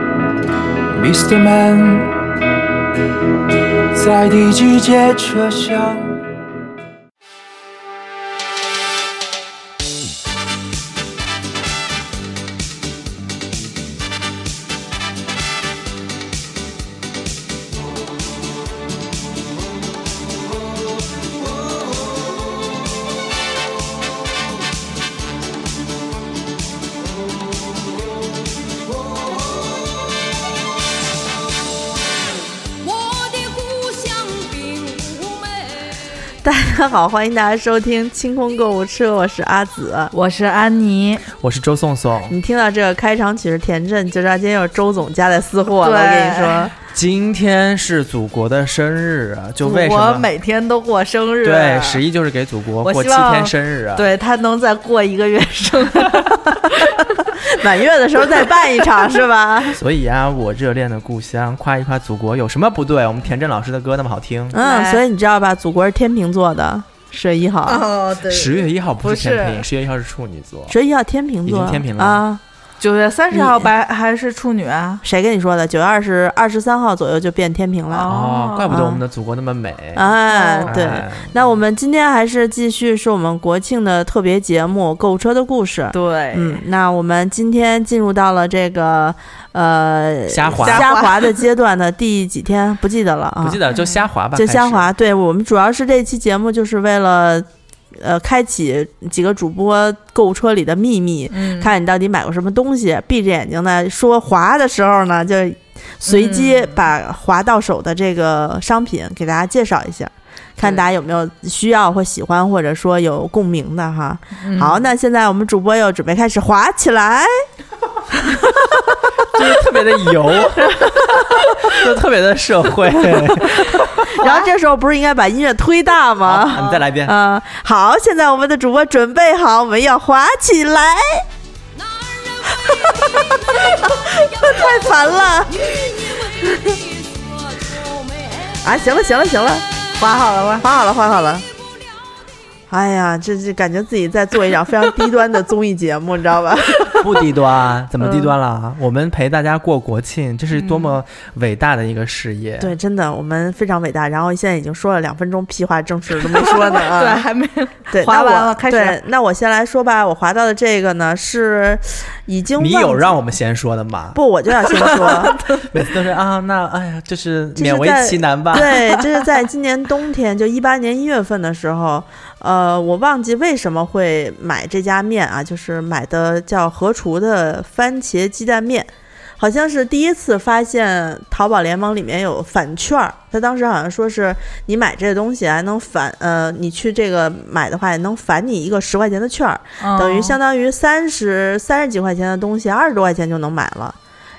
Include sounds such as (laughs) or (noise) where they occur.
Mr. Man，在第几节车厢？我的故乡并不美。大家 (laughs) 好，欢迎大家收听清空购物车，我是阿紫。我是安妮，我是周颂颂，你听到这个开场曲是田震，就知道今天又是周总夹带私货了。我对跟你哎说，今天是祖国的生日啊！就为什我么？每天 (laughs) 都过生啊日，对，十一就是给祖国我过七希望天生日啊！，对他能再过一个月生日， (laughs) 满月的时候再办一场是 (laughs) 吧？所以啊，我热恋的故乡，夸一夸祖国有什么不对？我们田震老师的歌那么好听，嗯，来所以你知道吧，祖国是天秤座的，十月一号，哦，对十月一号不是不是天平，十月一号是处女座。十月一号天秤已座，经天平了啊。九月三十你号白还是处女啊？谁跟你说的？九月二十二十三号左右就变天平了。哦，啊怪不得啊我们的祖国那么美。哎哦，对，哎那我们今天还是继续是我们国庆的特别节目《购物车的故事》。对，嗯，那我们今天进入到了这个呃瞎滑瞎滑的阶段的第几天不记得了啊，不记得就瞎滑吧，就开始瞎。滑。对我们主要是这期节目就是为了呃开启几个主播购物车里的秘密，嗯，看你到底买过什么东西。闭着眼睛呢说滑的时候呢，就随嗯机把滑到手的这个商品给大家介绍一下。看对大家有没有需要或喜欢，或者说有共鸣的哈。嗯好，那现在我们主播又准备开始滑起来。就是 (laughs) 特别的油， (laughs) 就特别的社 (laughs) 会。然后这时候不是应该把音乐推大吗？好你再来一遍。嗯，好，现在我们的主播准备好，我们要滑起来。男人为了你太烦了女人为了你所愁眉。啊！行了，行了，行了，划好了吧？滑好了，滑好了。哎呀，这这感觉自己在做一场非常低端的综艺节目，你知道吧？ (laughs) 不低端，怎么嗯低端了啊？我们陪大家过国庆，这是多么伟大的一个事业。嗯对，真的，我们非常伟大。然后现在已经说了两分钟，屁话正事都没说呢 (laughs) 对，啊。还没对，滑那我完了开始对，那我先来说吧，我滑到的这个呢是已经你忘有记让我们先说的吗？不，我就要先说，每次都是啊，那哎呀，就是这是勉为在其难吧。 (laughs) 对，这是在今年冬天，就一八年一月份的时候，呃，我忘记为什么会买这家面啊，就是买的叫和厨的番茄鸡蛋面，好像是第一次发现淘宝联盟里面有返券儿，他当时好像说是你买这个东西还能返，呃，你去这个买的话也能返你一个十块钱的券儿，哦等于相当于三十三十几块钱的东西，二十多块钱就能买了。